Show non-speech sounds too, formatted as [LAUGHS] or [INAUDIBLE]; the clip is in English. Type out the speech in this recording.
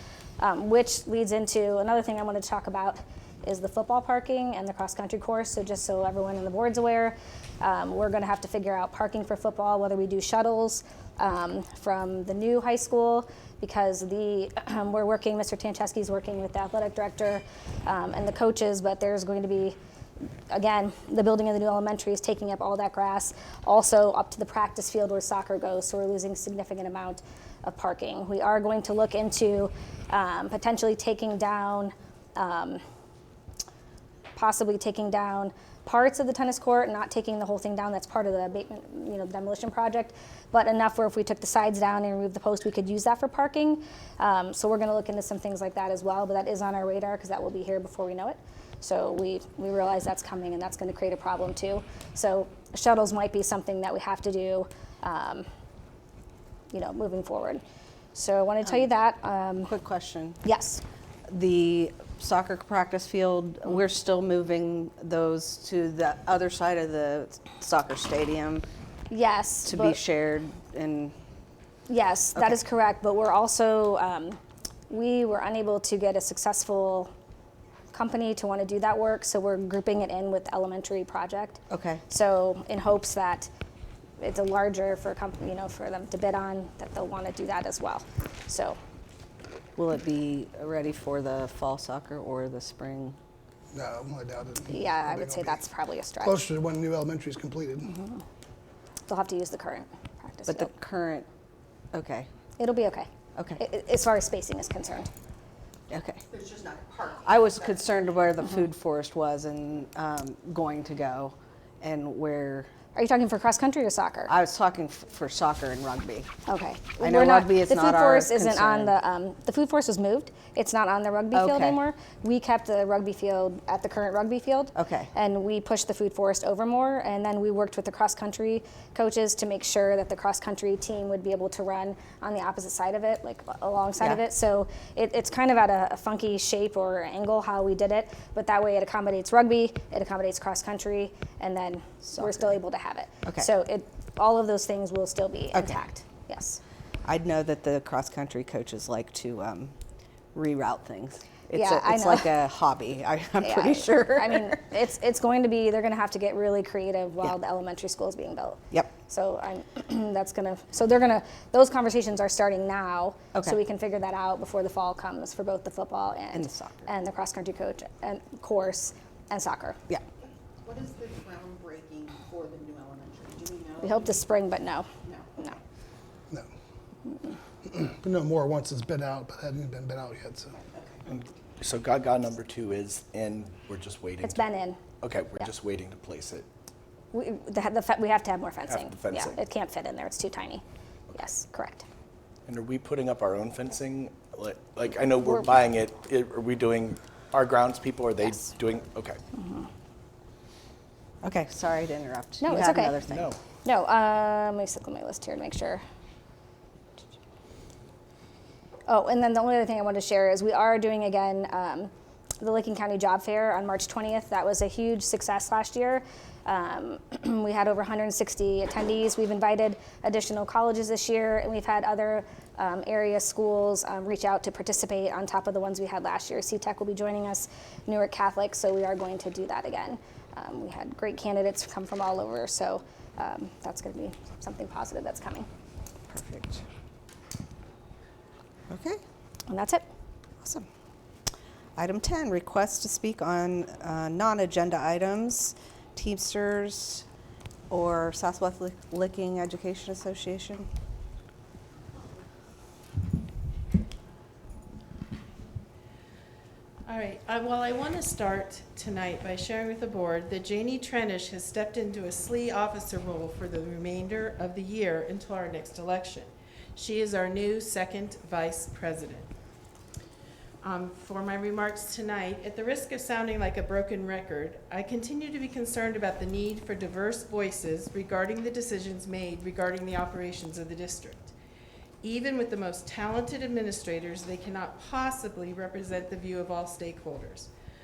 Um, which leads into another thing I want to talk about is the football parking and the cross country course. So just so everyone on the board's aware, um, we're going to have to figure out parking for football, whether we do shuttles um, from the new high school because the [CLEARS THROAT] we're working. Mr. Tancheski's working with the athletic director um, and the coaches, but there's going to be again, the building of the new elementary is taking up all that grass, also up to the practice field where soccer goes, so we're losing significant amount of parking. We are going to look into um, potentially taking down, um, possibly taking down parts of the tennis court, not taking the whole thing down, that's part of the abatement, you know, demolition project, but enough where if we took the sides down and removed the post, we could use that for parking. Um, So we're gonna look into some things like that as well, but that is on our radar, because that will be here before we know it. So we, we realize that's coming and that's going to create a problem too. So shuttles might be something that we have to do, um, you know, moving forward. So I want to tell you that. Um, Quick question. yes. The soccer practice field, we're still moving those to the other side of the soccer stadium Yes. to be but- shared and, Yes, that is correct. But we're also, um, we were unable to get a successful company to want to do that work. So we're grouping it in with elementary project. okay. So in hopes that it's a larger for a company, you know, for them to bid on, that they'll want to do that as well. So Will it be ready for the fall soccer or the spring? No, I doubt it. yeah, I They're would say Mm-hmm. gonna be that's probably a stretch. Closer to when new elementary is completed. They'll have to use the current practice But the field. current, okay, It'll be okay. Okay. I- I- As far as spacing is concerned. okay. There's just not parking. I was concerned where the food forest was and um, going to go and where, Are you talking for cross country or soccer? I was talking f- for soccer and rugby. Okay. I know We're rugby is the not food our force isn't on concern. the um, the food force was moved. It's not on the rugby field Okay. anymore. We kept the rugby field at the current rugby field. Okay. And we pushed the food forest over more, and then we worked with the cross country coaches to make sure that the cross country team would be able to run on the opposite side of it, like alongside of Yeah. it. So it, it's kind of at a, a funky shape or angle how we did it, but that way it accommodates rugby, it accommodates cross country, and then we're still able to have it. Okay. So it all of those things will still be intact. Yes. I'd know that the cross country coaches like to um, reroute things. It's Yeah, a, I it's know. like a hobby. [LAUGHS] I, I'm Yeah, pretty sure. I mean, it's it's going to be. They're going to have to get really creative while the elementary school is being built. Yep. So I'm. [CLEARS THROAT] that's gonna. So they're gonna. Those conversations are starting now. Okay. So we can figure that out before the fall comes for both the football and, And the soccer. and the cross country coach and course and soccer. yeah. What is the groundbreaking for the new elementary? Do we know? We hope this spring, but no. No. No. No. [CLEARS THROAT] But no more once it's been out, but hadn't been been out yet, so. So Gaga number two is in. We're just waiting. It's to- been in. Okay, we're yeah. just waiting to place it. We, the, the, fe- we have to have more fencing. the fencing. Yeah, it can't fit in there. It's too tiny. Yes, correct. And are we putting up our own fencing? Like, like I know we're, buying it. it. Are we doing our grounds people? Are they Yes. doing? Okay. Okay. Sorry to interrupt. No, you it's had okay. another thing. No. No, um, let me look at my list here to make sure. Oh, and then the only other thing I wanted to share is we are doing again um, the Licking County Job Fair on March 20th. That was a huge success last year. Um, [CLEARS THROAT] we had over 160 attendees. We've invited additional colleges this year, and we've had other um, area schools um, reach out to participate on top of the ones we had last year. CTEC will be joining us, Newark Catholic, so we are going to do that again. Um, we had great candidates come from all over, so um, that's going to be something positive that's coming. Perfect. Okay. And that's it. Awesome. Item 10, request to speak on uh, non-agenda items, Teamsters or Southwest Lick- Licking Education Association. All right, uh, well, I want to start tonight by sharing with the board that Janie Trenish has stepped into a SLE officer role for the remainder of the year until our next election. She is our new second vice president. Um, For my remarks tonight, at the risk of sounding like a broken record, I continue to be concerned about the need for diverse voices regarding the decisions made regarding the operations of the district. Even with the most talented administrators, they cannot possibly represent the view of all stakeholders.